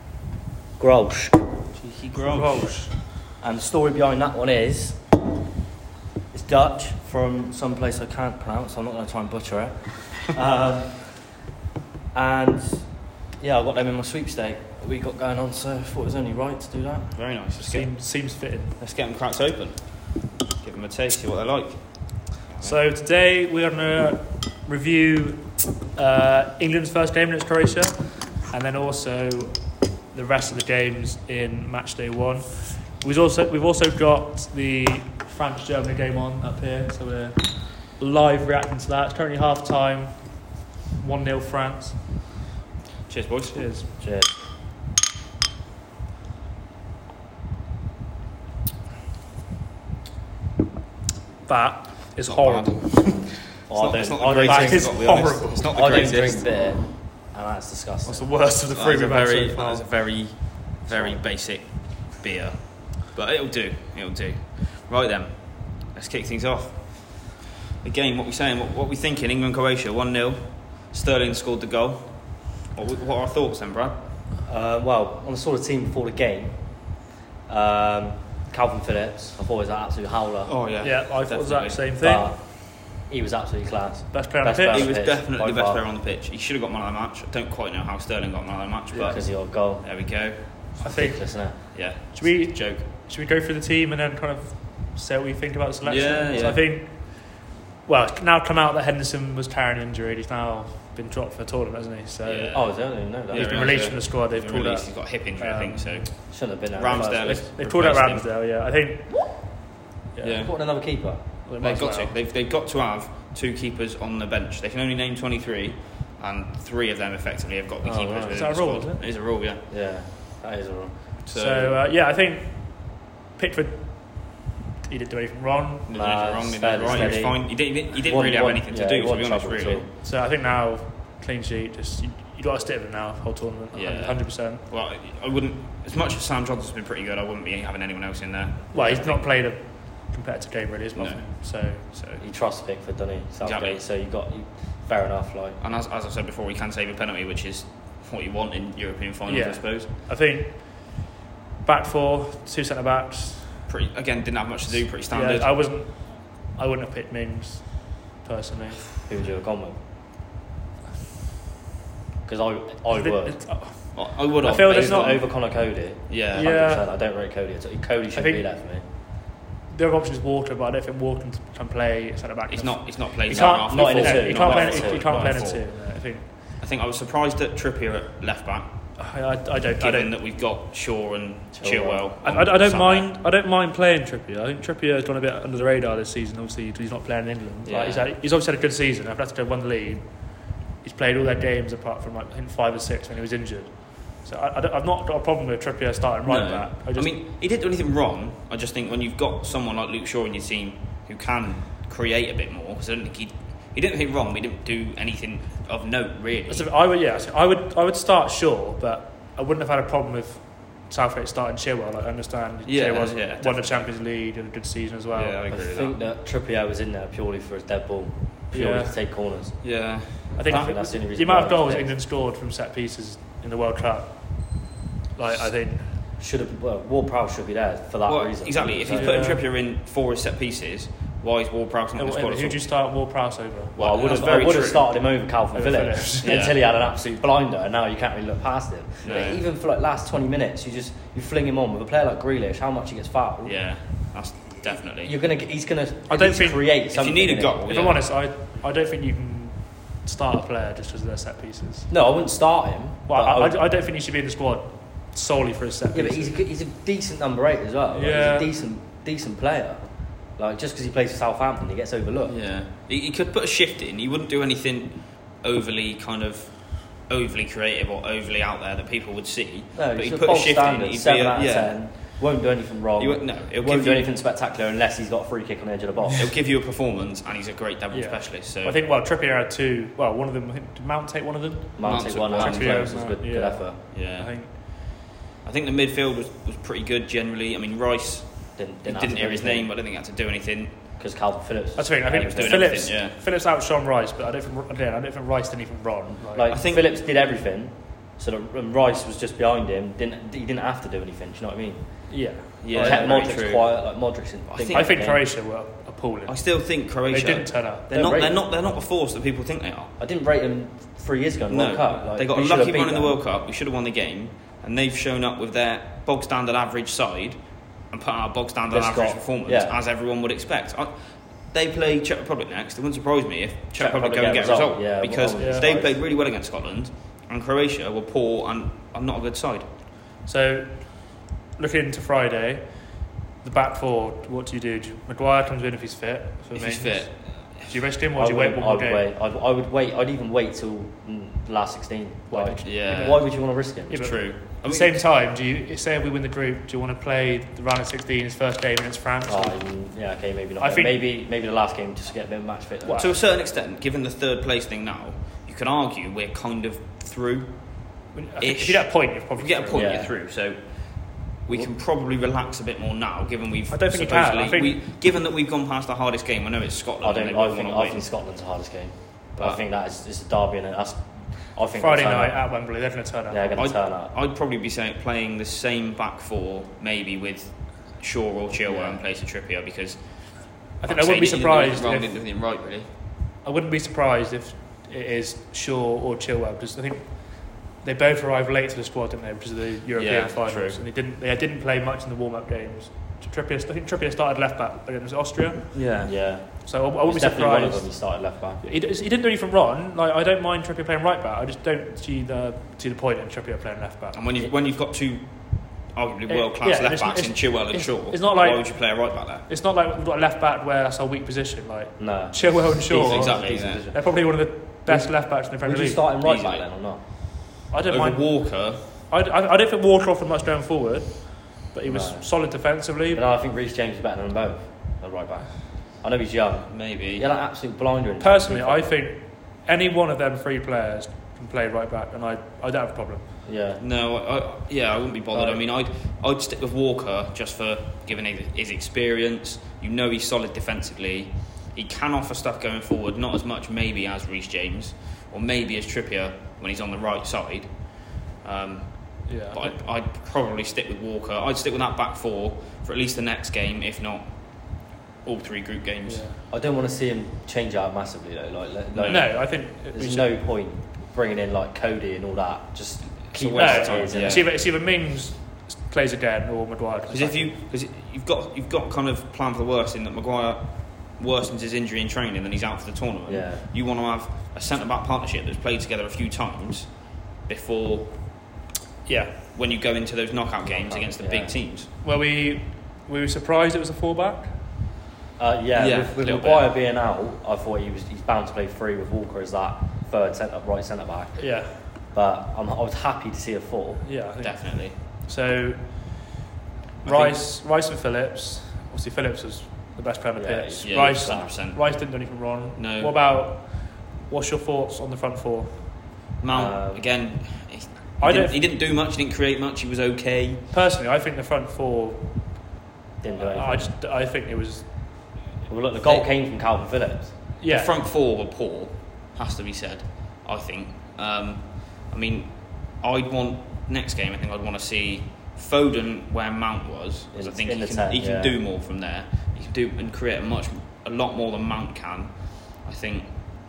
Grosh. Cheeky Gross. And the story behind that one is, it's Dutch from some place I can't pronounce. So I'm not going to try and butcher it. um, and yeah, I got them in my sweepstake. that We got going on, so I thought it was only right to do that. Very nice. Let's get, Seems, seems fitting. let's get them cracked open. Give them a taste, see what they're like. So today we are going to review uh, England's first game against Croatia, and then also the rest of the games in match day one. We've also we've also got the France Germany game on up here, so we're live reacting to that. It's currently half time, one 0 France. Cheers, boys. Cheers. Cheers. That is Not bad. horrible. Oh, I It's don't- not, I it's not the don't- that greatest, is I've got to be honest. horrible. It's not the I don't greatest. drink beer, and that's disgusting. That's the worst of the three That is a we've had so very, far. that is a very, very basic beer, but it'll do. It'll do. Right then, let's kick things off. Again, what we saying? What, what we thinking? England Croatia one 0 Sterling scored the goal. What, what are our thoughts then, Brad? Uh, well, on the sort of team before the game, um, Calvin Phillips, I thought was an absolute howler. Oh, Yeah, I thought it was that Definitely. same thing. but he was absolutely class. Best player on the He pitch. player. was Pitch, definitely by the best far. player on the pitch. He should have got man of the match. I don't quite know how Sterling got man of the match, but Because he got a goal. there we go. I think. Ridiculous, isn't it? Yeah, Should we- It's a joke? Should we go through the team and then kind of say what we think about the selection? Yeah, So yeah. I think, well, it's now come out that Henderson was carrying an injury. He's now been dropped for the tournament, hasn't he? So Yeah. Oh, I don't even know that. he's Yeah, been yeah, released yeah. from the squad. They've He's pulled released. out. He's got a hip injury, I Um, think. So Shouldn't have been there. Ramsdale. They've, they've pulled out Replaced him. Ramsdale. Yeah, I think. Yeah. Put another keeper. Well, might They've as got well. to. They've, they've got to have two keepers on the bench. They can only name 23, and three of them effectively have got to be Oh, keepers. right. within Is that the a rule, squad. is it? It is a rule, yeah. Yeah, that is a wrong. So, So, uh, yeah, I think Pickford. He didn't do anything wrong. they did nah, it wrong, they did fairly it right. It was steady. fine. You didn't, you didn't- you didn't One- really have one- anything yeah, to do, to one be honest, trouble at really. all. So I think now clean sheet. Just you, you got to stick with him now. Whole tournament. Yeah. Hundred percent. Well, I- I wouldn't. As much as Sam Johnson's been pretty good, I wouldn't be having anyone else in there. Well, he's not played a competitive game really. Is No. nothing. So So, He trusts Pickford, doesn't he? Exactly. Southgate. So you got you, fair enough. Like and as, as I said before, we can save a penalty, which is what you want in European finals, Yeah. I suppose. I think back four, two centre backs. Pretty again, didn't have much to do. Pretty standard. Yeah, I wasn't. I wouldn't have picked Mings personally. who would you have gone with? Because I, I It's- would. it's- uh, I, I would. I have feel based there's not- on- over Connor Cody. Yeah. Yeah. 100%, I don't rate Cody. at all. Cody should think- be there for me. the other option is Walker, but I don't think Walker can- can play centre back. It's not. It's not played. He down can't. after not in a four. two, no, he not can't play. in a in- two, He can't not play in in a a two. two. no, I think. I think I was surprised at Trippier at left back, I, I, I don't. I given don't. that we've got Shaw and Chilwell. Chilwell. I, I, I don't mind. I don't mind playing Trippier. I think Trippier has gone a bit under the radar this season. Obviously, he's not playing in England. Yeah. Like, he's, had, he's obviously had a good season. Atletico won the league. He's played all their games apart from like I think five or six when he was injured. So I, I don't- I've not got a problem with Trippier starting right No. back. I, just, mean, he didn't do anything wrong. I just think when you've got someone like Luke Shaw in your team who can create a bit more, because I don't think he he didn't do anything wrong. He didn't do anything of note really. So I would, yeah, so I would, I would start Shaw, but I wouldn't have had a problem with Southgate starting Chilwell. Like, I understand Yeah, Chilwell's yeah, won the definitely. Champions League and a good season as well. yeah, I I agree with think that. that Trippier was in there purely for his dead ball, purely Yeah. to take corners. Yeah, I think I think that's the only the, reason amount of why I goals picked. England scored from set pieces in the World Cup, like I think, Should have well, Ward Prowse should be there for that Well, reason. exactly. If he's So- putting Yeah. Trippier in for his set pieces, why is Ward-Prowse not in the squad at who all? do you start Ward Prowse over? well, I would That's have, very I would have true. started him over Calvin Over Phillips, Phillips. Yeah. until he had an absolute blinder, and now you can't really look past him. No. But even for like last twenty minutes, you just you fling him on with a player like Grealish. How much he gets fouled? Yeah, that's definitely. You're gonna get- he's gonna I at don't least think- create if you something. need a innit? goal, If yeah. I'm honest, I, I don't think you can start a player just because of their set pieces. No, I wouldn't start him. but Well, I I, would- I, I don't think he should be in the squad solely for his set Yeah, pieces. but he's a, good- he's a decent number eight as well. Like, Yeah. he's a decent decent player. Like just because he plays for Southampton, he gets overlooked. Yeah, he, he could put a shift in. He wouldn't do anything overly kind of overly creative or overly out there that people would see. but No, he's he a put a bog shift in. standard, He'd be seven a, out of yeah, ten. Won't do anything wrong. You won't- no, it'll won't give do you- anything spectacular unless he's got a free kick on the edge of the box. He'll give you a performance, and he's a great double Yeah. specialist. So I think well, Trippier had two. Well, one of them I think- did Mount take one of them. Mount Mount's take one at and one. close was Yeah. good, good Yeah. effort. yeah, I think I think the midfield was, was pretty good generally. I mean, Rice Didn't, didn't, didn't hear his name, but I don't think that's to do anything. because Calvin Phillips. that's the thing. I He think was doing Phillips everything, yeah. Phillips outshone Rice, but I don't think again, I don't think Rice did anything wrong. Like I think- Phillips did everything, so that and Rice was just behind him. Didn't he didn't have to do anything? Do you know what I mean? yeah, Yeah, kept very Modric true. quiet. Like Modric's. in- I didn't think- get I think the game. Croatia were appalling. I still think They Croatia. didn't turn up. They're They're not. great. They're not. They're not the force that people think they are. I didn't rate them three years ago in the World Cup. Like, they got a we should have lucky beat run in the them. World Cup. We should have won the game, and they've shown up with their bog standard average side and put out a bog standard They've average got- performance yeah. as everyone would expect. I, they play Czech Republic next. It wouldn't surprise me if Czech, Republic go and get a result, Yeah, because well, I wouldn't they surprise. played really well against Scotland, and Croatia were poor and, and not a good side. So, looking into Friday, the back four. What do you do? do you, Maguire comes in if he's fit. For If me. he's fit, Do you rest him or I do you wait would, one I more would game? wait. I'd, I would wait. I'd even wait till mm, the last sixteen. Like, Like, yeah, why would you want to risk him? Yeah, but true. At the same time, do you say if we win the group? Do you want to play the round of sixteen? His first game against France. Oh, mm, yeah, okay, maybe not. I think- maybe maybe the last game just to get a bit of match fit. Well, to a certain extent, given the third place thing now, you can argue we're kind of through. I think if ish. you get a point, you're If probably you get a through. point, Yeah. you're through. So we can probably relax a bit more now, given we've. I don't think you can. supposedly- I think- we, given that we've gone past the hardest game. I know it's Scotland. I and don't. they will I think wanna I win. think Scotland's the hardest game, but I But- think that is it's a derby and that's. I think Ah. Friday they'll turn night up. at Wembley, they're going to turn up. they're going to I'd, turn up. I'd probably be saying, playing the same back four, maybe with Shaw or Chilwell Yeah. and place of Trippier because. I like think I say, wouldn't be they didn't do anything surprised. Wrong, if- didn't do anything right, really. I wouldn't be surprised if it is Shaw or Chilwell because I think they both arrived late to the squad, didn't they? Because of the European Yeah, finals, true. and they didn't. They didn't play much in the warm-up games. Trippier, I think Trippier started left back against Austria, Yeah. Yeah, so I, I wouldn't It's be definitely one of surprised. them. He started left back. He, d- he didn't do anything wrong. Like I don't mind Trippier playing right back. I just don't see the see the point in Trippier playing left back. And when you've when you've got two arguably Yeah, world class it's- left backs in it's- Chilwell and it's- Shaw, it's not like- why would you play a right back there? It's not like we've got a left back where that's our weak position. Like No. Chilwell and Shaw, Exactly. yeah. they're probably one of the best left backs in the Premier Would you League. start him right Easily. back then or not? I don't Over mind. Walker, I, I, I don't think Walker offered much going forward, but he was No. solid defensively. But no, I think Reece James is better than them both. They're right back. I know he's young. maybe. He had an absolute blinder. In Personally, I think any one of them three players can play right back, and I, I don't have a problem. Yeah. No, I, I, yeah, I wouldn't be bothered. Right. I mean, I'd I'd stick with Walker just for given his, his experience. You know, he's solid defensively. He can offer stuff going forward, not as much maybe as Reece James or maybe as Trippier when he's on the right side. Um, Yeah. but I'd, I'd probably stick with Walker. I'd stick with that back four for at least the next game, if not all three group games. Yeah. I don't want to see him change out massively though. Like, like No. no, I think we there's should- no point bringing in like Cody and all that. Just keep a no. waste it of time, as it yeah. is. It's either, it's either Mings plays again or Maguire. comes Because if back. you because you've got you've got kind of plan for the worst in that Maguire worsens his injury in training and he's out for the tournament. Yeah. You want to have a centre back partnership that's played together a few times before yeah, when you go into those knockout games Knockout, against the yeah. big teams. well we we were surprised it was a fullback. Uh, yeah, Yeah, with, with little Maguire being out, I thought he was he's bound to play free with Walker as that third centre right centre back. Yeah, But I'm, I was happy to see a four. Oh, yeah. I think. Definitely. So I Rice, Rice and Phillips. Obviously, Phillips was the best player on the Yeah, pitch. Yeah, Rice, 100%. Rice didn't do anything wrong. No. What about? What's your thoughts on the front four? Mount Um, again. He, I I don't- didn't, he didn't do much. He didn't create much. He was okay. Personally, I think the front four. Didn't do anything. I just I think it was well, look, the goal They- came from Calvin Phillips. yeah. The front four were poor, has to be said, I think. Um, I mean, I'd want, next game, I think I'd want to see Foden where Mount was, because I In- think in he the can, ten, he can yeah. do more from there. He can do and create a much, a lot more than Mount can. I think